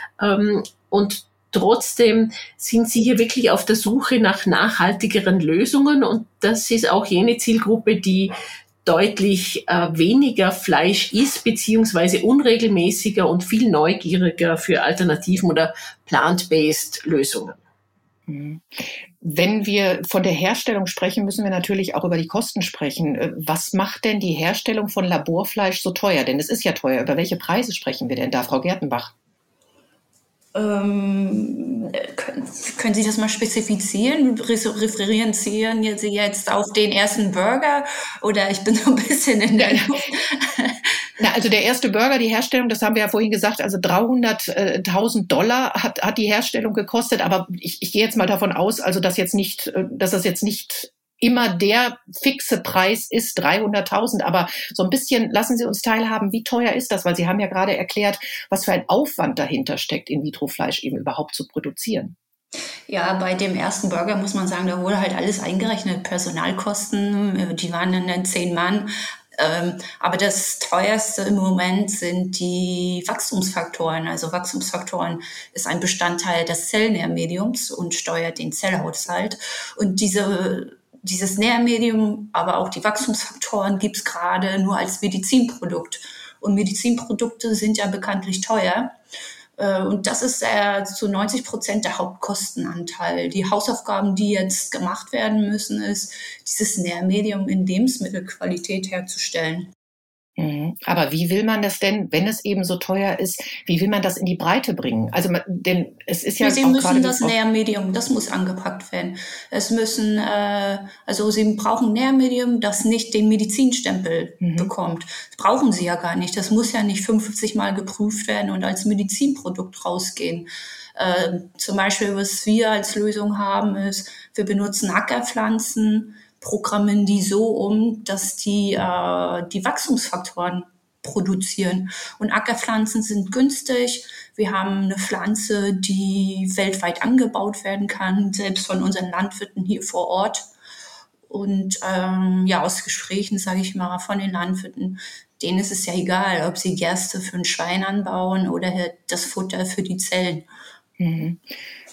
Ähm, und Trotzdem sind sie hier wirklich auf der Suche nach nachhaltigeren Lösungen und das ist auch jene Zielgruppe, die deutlich äh, weniger Fleisch isst, beziehungsweise unregelmäßiger und viel neugieriger für Alternativen oder plant-based Lösungen. Mhm. Wenn wir von der Herstellung sprechen, müssen wir natürlich auch über die Kosten sprechen. Äh, was macht denn die Herstellung von Laborfleisch so teuer? Denn es ist ja teuer. Über welche Preise sprechen wir denn da, Frau Gertenbach? Ähm, können, können, Sie das mal spezifizieren? Referieren Sie jetzt auf den ersten Burger oder ich bin so ein bisschen in der Luft? Na, also der erste Burger, die Herstellung, das haben wir ja vorhin gesagt, also 300.000 Dollar hat, hat die Herstellung gekostet, aber ich, ich gehe jetzt mal davon aus, also dass jetzt nicht, äh, dass das jetzt nicht immer der fixe Preis ist 300.000. Aber so ein bisschen lassen Sie uns teilhaben, wie teuer ist das? Weil Sie haben ja gerade erklärt, was für ein Aufwand dahinter steckt, In-vitro-Fleisch eben überhaupt zu produzieren. Ja, bei dem ersten Burger muss man sagen, da wurde halt alles eingerechnet. Personalkosten, äh, die waren dann zehn Mann. Ähm, aber das teuerste im Moment sind die Wachstumsfaktoren. Also Wachstumsfaktoren ist ein Bestandteil des Zellnährmediums und steuert den Zellhaushalt. Und diese dieses Nährmedium, aber auch die Wachstumsfaktoren gibt es gerade nur als Medizinprodukt. Und Medizinprodukte sind ja bekanntlich teuer. Äh, und das ist äh, zu 90 Prozent der Hauptkostenanteil. Die Hausaufgaben, die jetzt gemacht werden müssen, ist, dieses Nährmedium in Lebensmittelqualität herzustellen. Mhm. Aber wie will man das denn, wenn es eben so teuer ist, wie will man das in die Breite bringen? Also, denn es ist ja Sie auch müssen das Nährmedium, das muss angepackt werden. Es müssen, äh, also Sie brauchen ein Nährmedium, das nicht den Medizinstempel mhm. bekommt. Das brauchen Sie ja gar nicht. Das muss ja nicht 50 Mal geprüft werden und als Medizinprodukt rausgehen. Äh, zum Beispiel, was wir als Lösung haben, ist, wir benutzen Ackerpflanzen, programmieren die so um, dass die äh, die Wachstumsfaktoren produzieren. Und Ackerpflanzen sind günstig. Wir haben eine Pflanze, die weltweit angebaut werden kann, selbst von unseren Landwirten hier vor Ort. Und ähm, ja, aus Gesprächen, sage ich mal, von den Landwirten, denen ist es ja egal, ob sie Gerste für ein Schwein anbauen oder das Futter für die Zellen. Mhm.